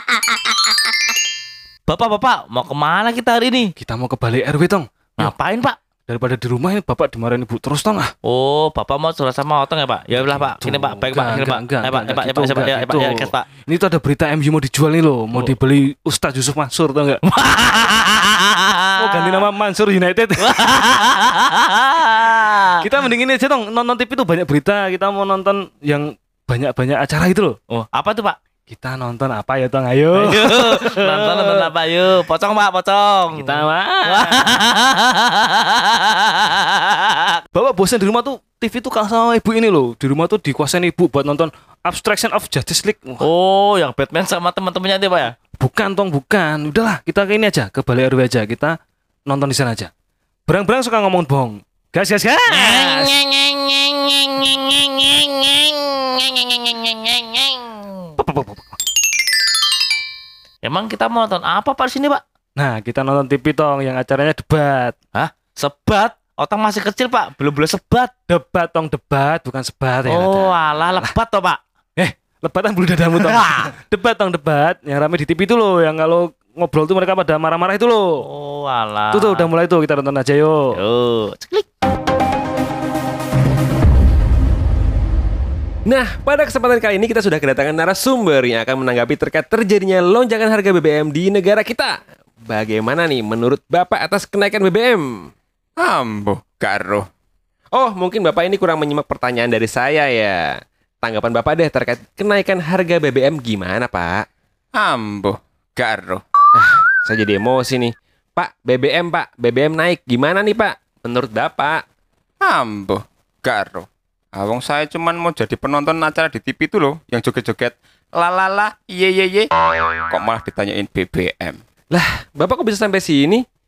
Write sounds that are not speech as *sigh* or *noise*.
Bapak-bapak, mau ke mana kita hari ini? Kita mau ke balai RW tong. Ngapain, Pak? Daripada di rumah ini bapak dimarahin ibu terus tong ah. Oh, Bapak mau curhat sama Otong ya, Pak? Ya udah, Pak. Sini, Pak. Baik, Pak. Enggak, Pak. enggak, Ayo, Pak. enggak, Ayo, Pak. Pak. enggak Ya, Pak. Ya. Pak. Ini tuh ada berita MU mau dijual nih loh, mau Oh. dibeli Ustaz Yusuf Mansur tau nggak? *laughs* Oh ganti nama Mansur United. *laughs* kita mending ini aja dong nonton TV tuh banyak berita. Kita mau nonton yang banyak-banyak acara itu loh. Oh, apa tuh, Pak? Kita nonton apa ya tong? Ayo. Ayo, nonton nonton apa yuk? Pocong, Pak, pocong. Kita mah. *laughs* Bapak bosan di rumah tuh TV tuh kalah sama ibu ini loh. Di rumah tuh dikuasain ibu buat nonton Abstraction of Justice League. Wah, Oh, yang Batman sama teman-temannya itu, Pak ya? bukan tong, bukan. Udahlah, kita ke ini aja, ke balai RW aja. Kita nonton di sana aja. Berang-berang suka ngomong bohong. Gas, gas, gas. Emang kita mau nonton apa Pak di sini, Pak? Nah, kita nonton TV tong yang acaranya debat. Hah? Sebat? Otang masih kecil, Pak. Belum boleh sebat. Debat tong, debat, bukan sebat ya. Oh, alah lebat toh, Pak. Eh, lebatan bulu dadamu tong. debat tong, debat. Yang rame di TV itu loh, yang kalau ngobrol tuh mereka pada marah-marah itu loh. Oh, alah. Tuh tuh udah mulai tuh kita nonton aja yuk. Yo, ceklik. Nah, pada kesempatan kali ini kita sudah kedatangan narasumber yang akan menanggapi terkait terjadinya lonjakan harga BBM di negara kita. Bagaimana nih menurut Bapak atas kenaikan BBM? Ambo, karo. Oh, mungkin Bapak ini kurang menyimak pertanyaan dari saya ya. Tanggapan Bapak deh terkait kenaikan harga BBM gimana, Pak? Ambo, karo. Saya jadi emosi nih. Pak, BBM, Pak. BBM naik. Gimana nih, Pak? Menurut Bapak? Ambo, karo. Awong saya cuman mau jadi penonton acara di TV itu loh, yang joget-joget. Lalala, iye iye iye. Kok malah ditanyain BBM? Lah, Bapak kok bisa sampai sini?